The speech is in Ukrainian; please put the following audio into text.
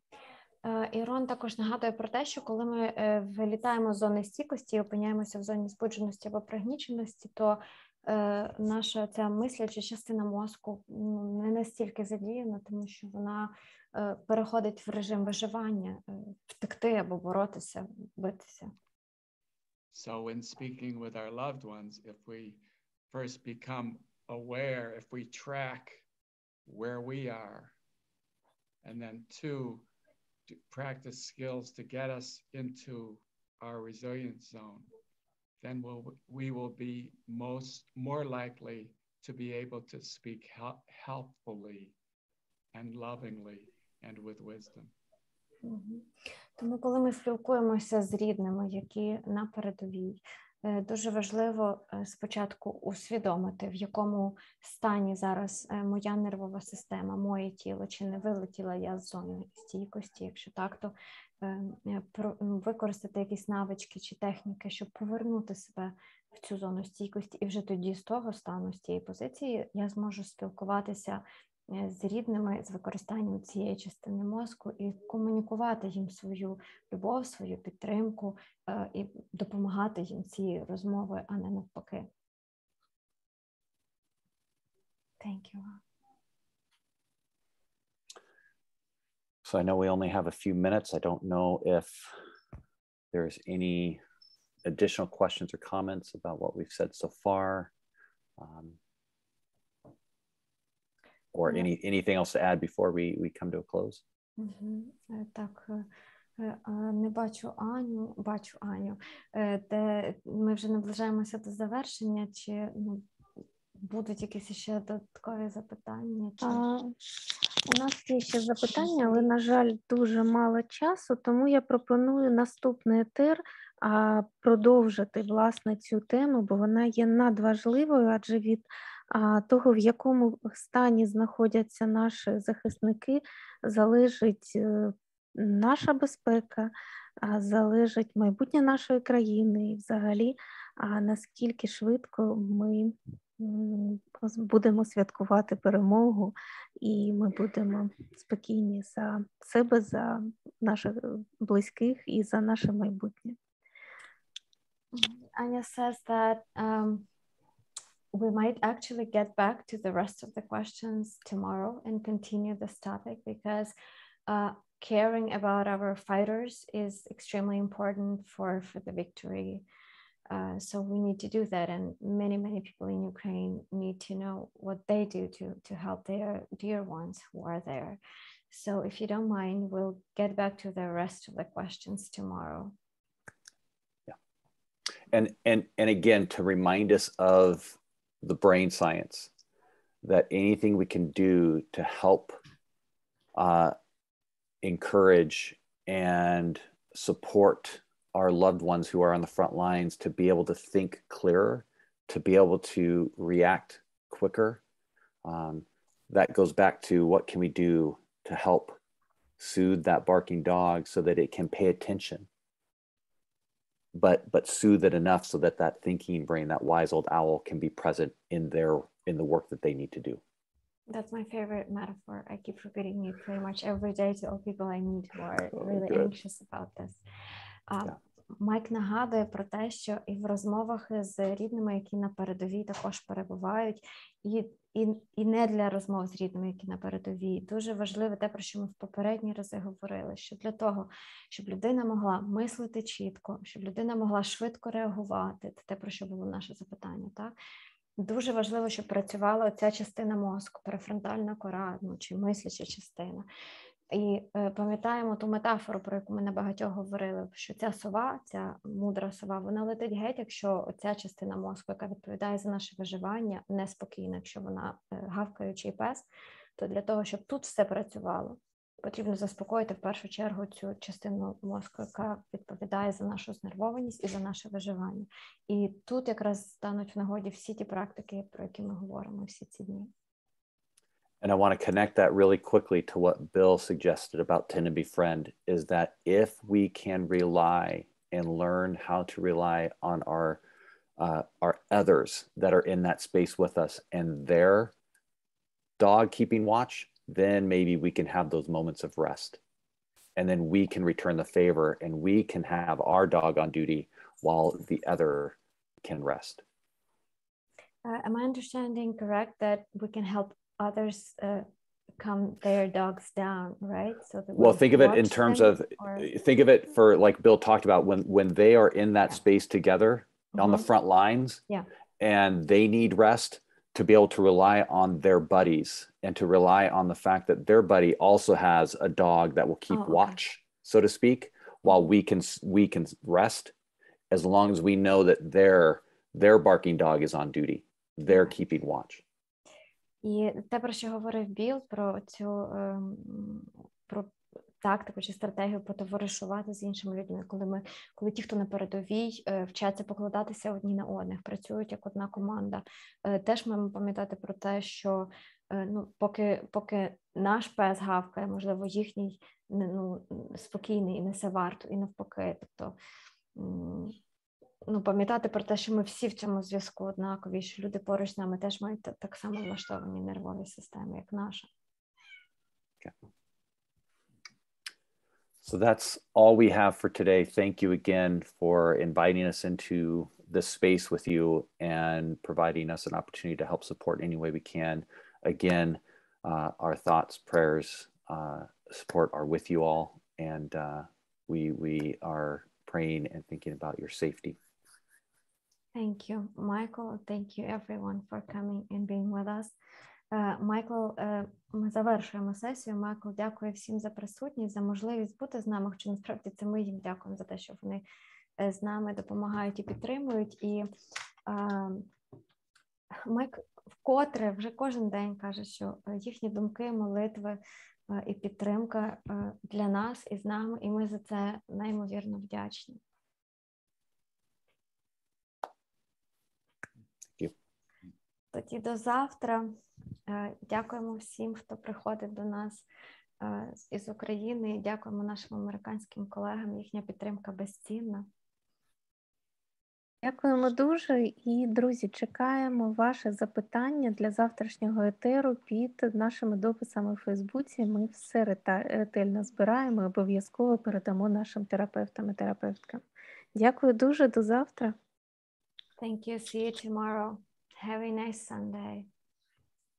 Ірон також нагадує про те, що коли ми вилітаємо з зони стійкості і опиняємося в зоні збудженості або пригніченості, то наша ця мисляча частина мозку не настільки задіяна, тому що вона переходить в режим виживання, втекти або боротися, битися. So when speaking with our loved ones, if we first become aware, if we track where we are, and then two, practice skills to get us into our resilience zone, then we'll, we will be most more likely to be able to speak hel- helpfully and lovingly and with wisdom. Тому, коли ми спілкуємося з рідними, які на передовій, дуже важливо спочатку усвідомити, в якому стані зараз моя нервова система, моє тіло, чи не вилетіла я з зони стійкості. Якщо так, то використати якісь навички чи техніки, щоб повернути себе в цю зону стійкості, і вже тоді з того стану, з тієї позиції, я зможу спілкуватися з рідними з використанням цієї частини мозку і комунікувати їм свою любов, свою підтримку і допомагати їм цією розмовою, а не навпаки. Thank you. So I know we only have a few minutes. I don't know if there's any additional questions or comments about what we've said so far. Um, or any anything else to add before we, we come to a close? Mm -hmm. Так, э, не бачу Аню, бачу Аню, де ми вже наближаємося до завершення, чи будуть якісь ще додаткові запитання? У нас є ще запитання, але, на жаль, дуже мало часу, тому я пропоную наступний етер продовжити власне цю тему, бо вона є надважливою, адже від того, в якому стані знаходяться наші захисники, залежить е, наша безпека, залежить майбутнє нашої країни і взагалі, наскільки швидко ми будемо святкувати перемогу, і ми будемо спокійні за себе, за наших близьких і за наше майбутнє. Anya says that um, we might actually get back to the rest of the questions tomorrow and continue this topic because uh, caring about our fighters is extremely important for, for the victory uh, so we need to do that. And many, many people in Ukraine need to know what they do to, to help their dear ones who are there. So if you don't mind, we'll get back to the rest of the questions tomorrow. Yeah. And and and again to remind us of the brain science that anything we can do to help uh, encourage and support our loved ones who are on the front lines to be able to think clearer, to be able to react quicker. Um, that goes back to what can we do to help soothe that barking dog so that it can pay attention but but soothe it enough so that that thinking brain that wise old owl can be present in their in the work that they need to do that's my favorite metaphor i keep repeating it pretty much every day to all people i meet who are really good. anxious about this yeah. Майк нагадує про те, що і в розмовах з рідними, які на передовій також перебувають, і і, і не для розмов з рідними, які на передовій. Дуже важливе те, про що ми в попередні рази говорили: що для того, щоб людина могла мислити чітко, щоб людина могла швидко реагувати, це те, про що було наше запитання, так? Дуже важливо, щоб працювала ця частина мозку, перефронтальна кора, ну, чи мисляча частина. І е, пам'ятаємо ту метафору, про яку ми на багатьох говорили, що ця сова, ця мудра сова, вона летить геть, якщо ця частина мозку, яка відповідає за наше виживання, неспокійна, якщо вона е, гавкаючий пес, то для того, щоб тут все працювало, потрібно заспокоїти в першу чергу цю частину мозку, яка відповідає за нашу знервованість і за наше виживання. І тут якраз стануть в нагоді всі ті практики, про які ми говоримо всі ці дні. And I want to connect that really quickly to what Bill suggested about tend and befriend is that if we can rely and learn how to rely on our uh, our others that are in that space with us and their dog keeping watch, then maybe we can have those moments of rest. And then we can return the favor and we can have our dog on duty while the other can rest. Uh, am I understanding correct that we can help others uh, calm their dogs down, right? So well, think of it in terms of or... think of it for like Bill talked about when when they are in that yeah. space together mm-hmm. on the mm-hmm. front lines, yeah, and they need rest to be able to rely on their buddies and to rely on the fact that their buddy also has a dog that will keep oh, okay. watch, so to speak, while we can we can rest as long as we know that their their barking dog is on duty, they're keeping watch. І те, про що говорив Біл, про цю ем, про тактику чи стратегію потоваришувати з іншими людьми, коли ми, коли ті, хто на передовій, е, вчаться покладатися одні на одних, працюють як одна команда. Е, теж маємо пам'ятати про те, що е, ну, поки поки наш пес гавкає, можливо, їхній ну, спокійний і несе варту, і навпаки. Тобто ну, пам'ятати про те, що ми всі в цьому зв'язку однакові, що люди поруч з нами теж мають так само влаштовані нервові системи, як наша. So that's all we have for today. Thank you again for inviting us into this space with you and providing us an opportunity to help support any way we can. Again, uh, our thoughts, prayers, uh, support are with you all, and uh, we we are praying and thinking about your safety. Thank you, Michael. Thank you, everyone, for coming and being with us. Майкл, ми завершуємо сесію. Майкл дякує всім за присутність, за можливість бути з нами. Хоча насправді це ми їм дякуємо за те, що вони з нами допомагають і підтримують. І Майк вкотре вже кожен день каже, що їхні думки, молитви і підтримка для нас і з нами, і ми за це неймовірно вдячні. Тоді до завтра. Дякуємо всім, хто приходить до нас із України. Дякуємо нашим американським колегам. Їхня підтримка безцінна. Дякуємо дуже і, друзі, чекаємо ваше запитання для завтрашнього етеру під нашими дописами у Фейсбуці. Ми все ретельно збираємо і обов'язково передамо нашим терапевтам і терапевткам. Дякую дуже до завтра. Thank you. See you tomorrow. Have a nice Sunday.